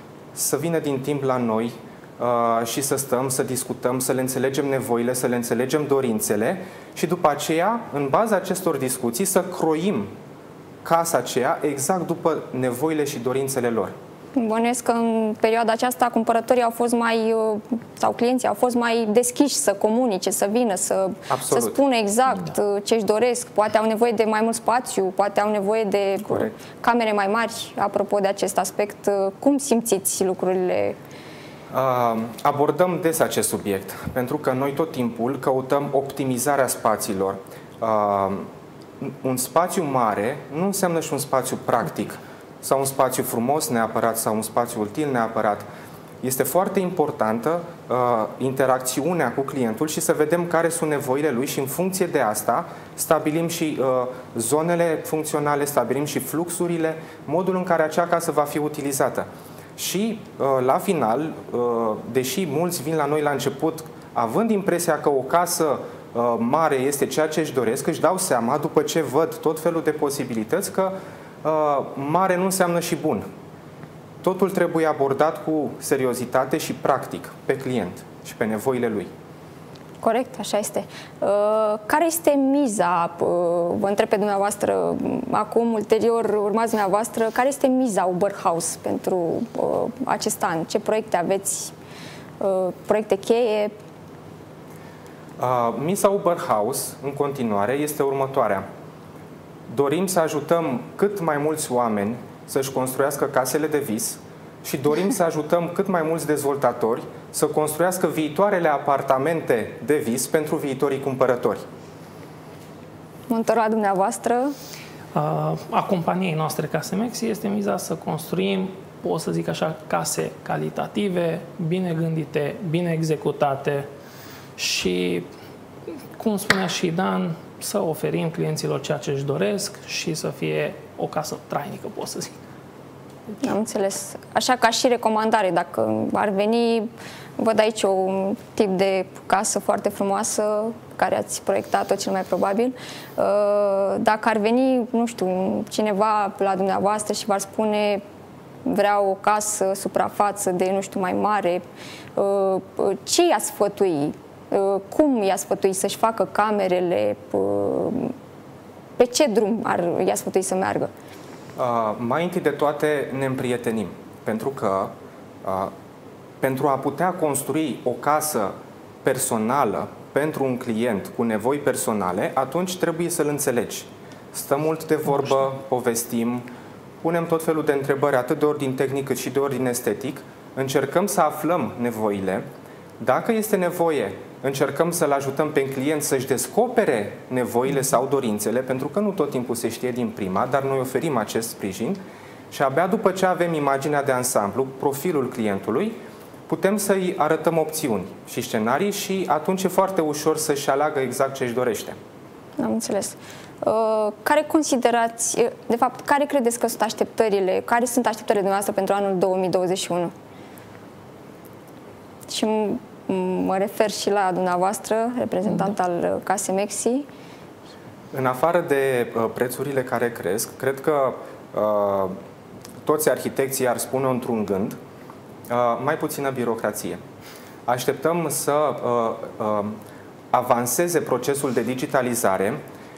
să vină din timp la noi uh, și să stăm, să discutăm, să le înțelegem nevoile, să le înțelegem dorințele și după aceea, în baza acestor discuții, să croim casa aceea exact după nevoile și dorințele lor. Bănuiesc că în perioada aceasta cumpărătorii au fost mai, uh, sau clienții au fost mai deschiși să comunice, să vină, să, să spună exact da. Uh, ce își doresc. Poate au nevoie de mai mult spațiu, poate au nevoie de Corect. camere mai mari. Apropo de acest aspect, uh, cum simțiți lucrurile? Abordăm des acest subiect, pentru că noi tot timpul căutăm optimizarea spațiilor un spațiu mare nu înseamnă și un spațiu practic sau un spațiu frumos neapărat sau un spațiu util neapărat. Este foarte importantă uh, interacțiunea cu clientul și să vedem care sunt nevoile lui și în funcție de asta stabilim și uh, zonele funcționale, stabilim și fluxurile, modul în care acea casă va fi utilizată. Și uh, la final, uh, deși mulți vin la noi la început având impresia că o casă Uh, mare este ceea ce își doresc, își dau seama, după ce văd tot felul de posibilități, că uh, mare nu înseamnă și bun. Totul trebuie abordat cu seriozitate și practic pe client și pe nevoile lui. Corect, așa este. Uh, care este miza, vă întreb pe dumneavoastră acum, ulterior urmați dumneavoastră, care este miza Uber House pentru acest an? Ce proiecte aveți? Proiecte cheie? Uh, Misa Uber House, în continuare, este următoarea. Dorim să ajutăm cât mai mulți oameni să-și construiască casele de vis și dorim să ajutăm cât mai mulți dezvoltatori să construiască viitoarele apartamente de vis pentru viitorii cumpărători. Mă dumneavoastră. A companiei noastre Casemex este miza să construim, pot să zic așa, case calitative, bine gândite, bine executate, și, cum spunea și Dan, să oferim clienților ceea ce își doresc și să fie o casă trainică, pot să zic. Am înțeles. Așa ca și recomandare, dacă ar veni, văd aici un tip de casă foarte frumoasă care ați proiectat-o cel mai probabil. Uh, dacă ar veni, nu știu, cineva la dumneavoastră și v-ar spune vreau o casă, suprafață de, nu știu, mai mare, uh, ce i-a sfătui? Uh, cum i-a sfătui să-și facă camerele? Pe ce drum ar i-a sfătui să meargă? Uh, mai întâi de toate ne împrietenim, pentru că uh, pentru a putea construi o casă personală pentru un client cu nevoi personale, atunci trebuie să-l înțelegi. Stăm mult de vorbă, povestim, punem tot felul de întrebări, atât de ordin tehnic cât și de ordin estetic, încercăm să aflăm nevoile. Dacă este nevoie, încercăm să-l ajutăm pe client să-și descopere nevoile sau dorințele, pentru că nu tot timpul se știe din prima, dar noi oferim acest sprijin și abia după ce avem imaginea de ansamblu, profilul clientului, putem să-i arătăm opțiuni și scenarii și atunci e foarte ușor să-și aleagă exact ce își dorește. Am înțeles. Uh, care considerați, uh, de fapt, care credeți că sunt așteptările, care sunt așteptările dumneavoastră pentru anul 2021? Și mă refer și la dumneavoastră, reprezentant al uh, Casemexi. În afară de prețurile care cresc, cred că uh, toți arhitecții ar spune într-un gând Uh, mai puțină birocrație. Așteptăm să uh, uh, avanseze procesul de digitalizare,